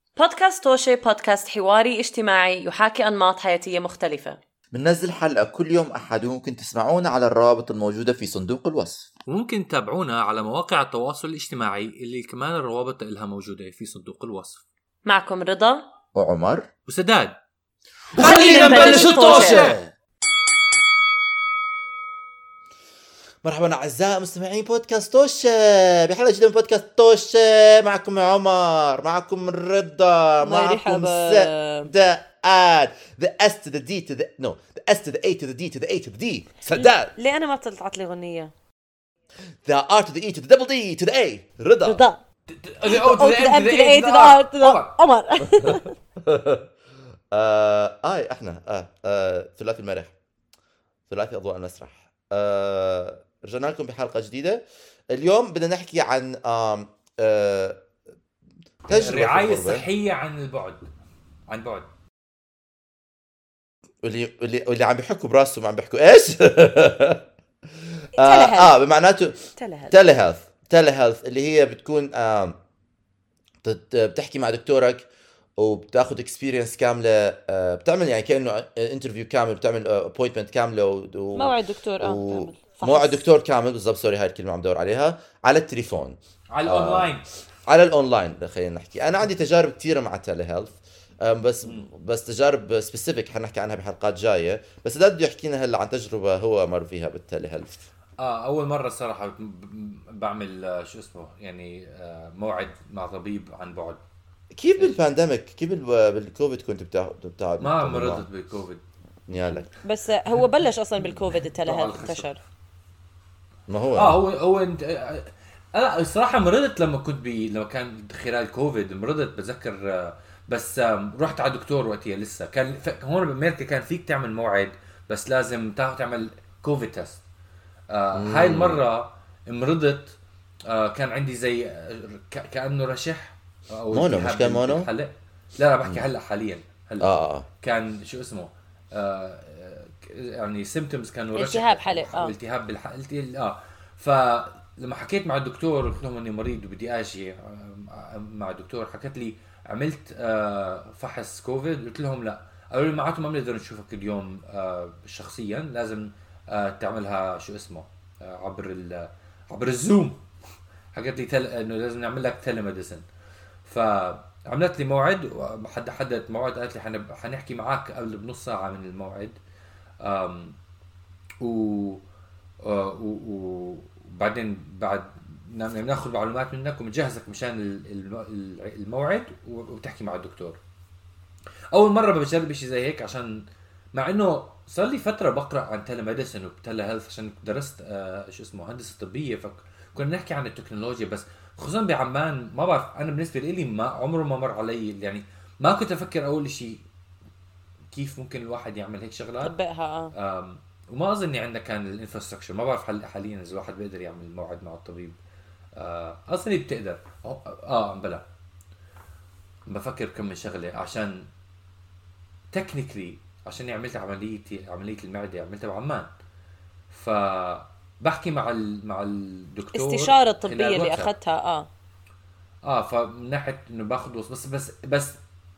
بودكاست توشة بودكاست حواري اجتماعي يحاكي أنماط حياتية مختلفة بننزل حلقة كل يوم أحد وممكن تسمعونا على الروابط الموجودة في صندوق الوصف وممكن تتابعونا على مواقع التواصل الاجتماعي اللي كمان الروابط إلها موجودة في صندوق الوصف معكم رضا وعمر وسداد خلينا نبلش الطوشة. مرحبا أعزائي مستمعين بودكاست توشة بحلقة جديدة من بودكاست توشة معكم عمر معكم رضا معكم سداد The S to the D to the no the S to the A to the D to the A to the D سداد ليه انا ما طلعت لي غنيه؟ The R to the E to the double D to the A رضا رضا Oh, او الطوشة تدعي تدعي تدعي تدعي عمر آه آه احنا آه, آه ثلاثي المرح ثلاثي اضواء المسرح آه رجعنا لكم بحلقه جديده اليوم بدنا نحكي عن آم، آه تجربه في الرعاية الغربة. الصحية عن البعد عن بعد واللي واللي واللي عم بيحكوا براسهم عم بيحكوا ايش؟ آه, telehealth. اه بمعناته تلهل تيلي هيلث تيلي هيلث اللي هي بتكون آم، بت- بتحكي مع دكتورك وبتاخذ اكسبيرينس كامله آه، بتعمل يعني كانه انترفيو كامل بتعمل ابوينتمنت كامله و- و- موعد دكتور آه، اه و- بتعمل. فحص. موعد دكتور كامل بالضبط سوري هاي الكلمه عم دور عليها على التليفون على آه. الأونلاين على الاونلاين خلينا نحكي انا عندي تجارب كثيره مع تيلي هيلث أم، بس بس تجارب سبيسيفيك حنحكي عنها بحلقات جايه بس ده بده يحكي لنا هلا عن تجربه هو مر فيها بالتيلي هيلث آه أول مرة الصراحة ب- ب- بعمل آه، شو اسمه يعني آه، موعد مع طبيب عن بعد كيف بالبانديميك كيف بال- بالكوفيد كنت بتاخذ بتاخذ ما مرضت بالكوفيد يالك بس هو بلش اصلا بالكوفيد التلهل طبعاً. انتشر ما هو اه هو هو انت آه، انا الصراحه مرضت لما كنت بي لما كان خلال كوفيد مرضت بتذكر آه، بس آم، رحت على دكتور وقتها لسه كان ف- هون بامريكا كان فيك تعمل موعد بس لازم تاخذ تعمل كوفيد تيست آه هاي المره مرضت آه كان عندي زي آه، ك- كانه رشح آه، أو مونو، التهاب مش كان مونو؟ بالحلق. لا لا بحكي هلا حاليا هلا اه اه كان شو اسمه آه، آه، ك- يعني سيمتومز كانوا التهاب حلق، آه. التهاب بالح... الت- اه فلما حكيت مع الدكتور قلت لهم اني مريض وبدي اجي آه، مع الدكتور حكت لي عملت آه، فحص كوفيد قلت لهم لا قالوا لي معناته ما بنقدر نشوفك اليوم آه، شخصيا لازم آه، تعملها شو اسمه آه، عبر ال... عبر الزوم حكت لي تل... انه لازم نعمل لك تيليميديسن فعملت لي موعد وحد حددت موعد قالت لي حن- حنحكي معك قبل بنص ساعه من الموعد أم و آه، و- و- وبعدين بعد بناخذ معلومات منك وبنجهزك مشان ال- الم- الموعد و- وبتحكي مع الدكتور اول مره بجرب شيء زي هيك عشان مع انه صار لي فتره بقرا عن تيليميديسن وتيلي هيلث عشان درست آه شو اسمه هندسه طبيه فكنا نحكي عن التكنولوجيا بس خصوصا بعمان ما بعرف انا بالنسبه لي ما عمره ما مر علي يعني ما كنت افكر اول شيء كيف ممكن الواحد يعمل هيك آه. شغلات طبقها اه أم، وما اظني عندنا كان الانفراستراكشر ما بعرف هلا حاليا اذا الواحد بيقدر يعمل موعد مع الطبيب آه، اظني بتقدر اه آه، بلا بفكر كم من شغله عشان تكنيكلي عشان عملت عمليه عمليه المعده عملتها بعمان ف بحكي مع ال... مع الدكتور استشاره خلال الطبيه اللي واتساب. اخذتها اه آه. اه فمن ناحيه انه باخذ وص- بس بس بس